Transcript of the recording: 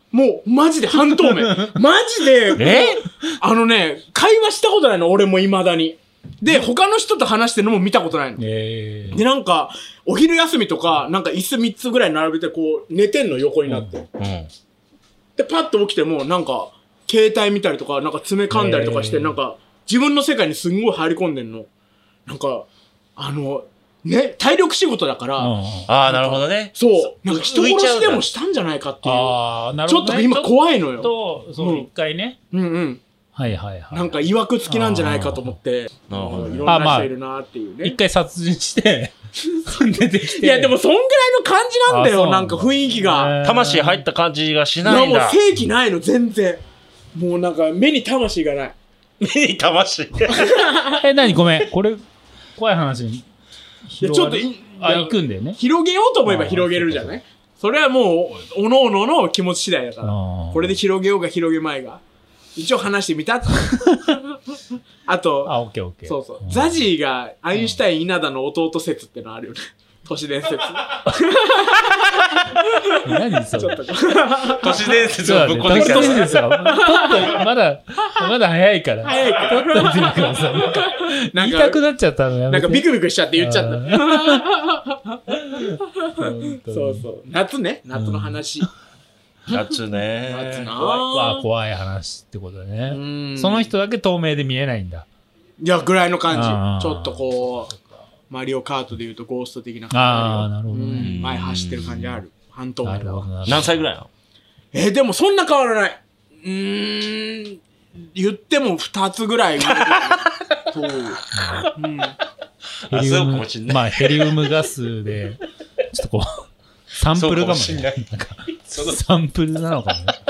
もう、マジで半透明。マジで、えあのね、会話したことないの、俺も未だに。で、他の人と話してるのも見たことないの。えーで、なんか、お昼休みとか、なんか椅子3つぐらい並べて、こう、寝てんの、横になって。うん。で、パッと起きても、なんか、携帯見たりとか、なんか爪噛んだりとかして、へーなんか、自分の世界にすんごい入り込んでんの。なんか、あの、ね、体力仕事だから、うんうんああ、なるほどね。そう、なんか人浮い殺ちゃうしんだでもしたんじゃないかっていう。ああ、なるちほょっどとね。今怖いのちょっよ。と、うそんう、一回ね。うんうん。はいはいはい。なんか、曰く付きなんじゃないかと思って、なるほどいね。ろんな人いるなっていうね。一回殺人して、 出てきて。いや、でも、そんぐらいの感じなんだあそうよ、なんなだんか雰囲気が。魂入った感じがしいなや、いんもうだ。正気ないの、全然。もうなんか、目に魂がない。目に 魂。え、なにごめん。これ、怖い話に。いや、ちょっとい、いあ、や行くんだよね。広げようと思えば広げるじゃないそれはもう、おのおのの気持ち次第だから。あーこれで広げようが広げまいが。一応話してみ たって。あと、あ、オッケーオッケー。そうそうう。んザジーがアインシュタイン稲田の弟説ってのあるよね。都市伝 説。何それ。ちょっと。都市伝説そうをだぶっね。こんできた年齢ですよちょっと、まだ、まだ早いから。早いからちょっと見てください。な言んいたくか、なっちゃったのやなめんて。かビクビクしちゃって言っちゃった。たそうそう。夏ね。夏の話。夏ね。夏な怖いぁ。怖い話ってことだうね。んその人だけ透明で見えないんだ。いや、ぐらいのあ感ーじ。ちょっとこう、マリオカートで言うとゴースト的なああ、感なるほじどあるよ。うね。ん前走ってる感じある。半透な明るだほどわ。なるほど。何歳ぐらいなのえー、でもそんな変わらない。うーん。言っても2つぐらい上。 そう。うん。ヘリあウそうかムもしんないまあ、ヘリウムガスで、ちょっとこう、サンプルかもそうね。かもしなんかサンプルなのかも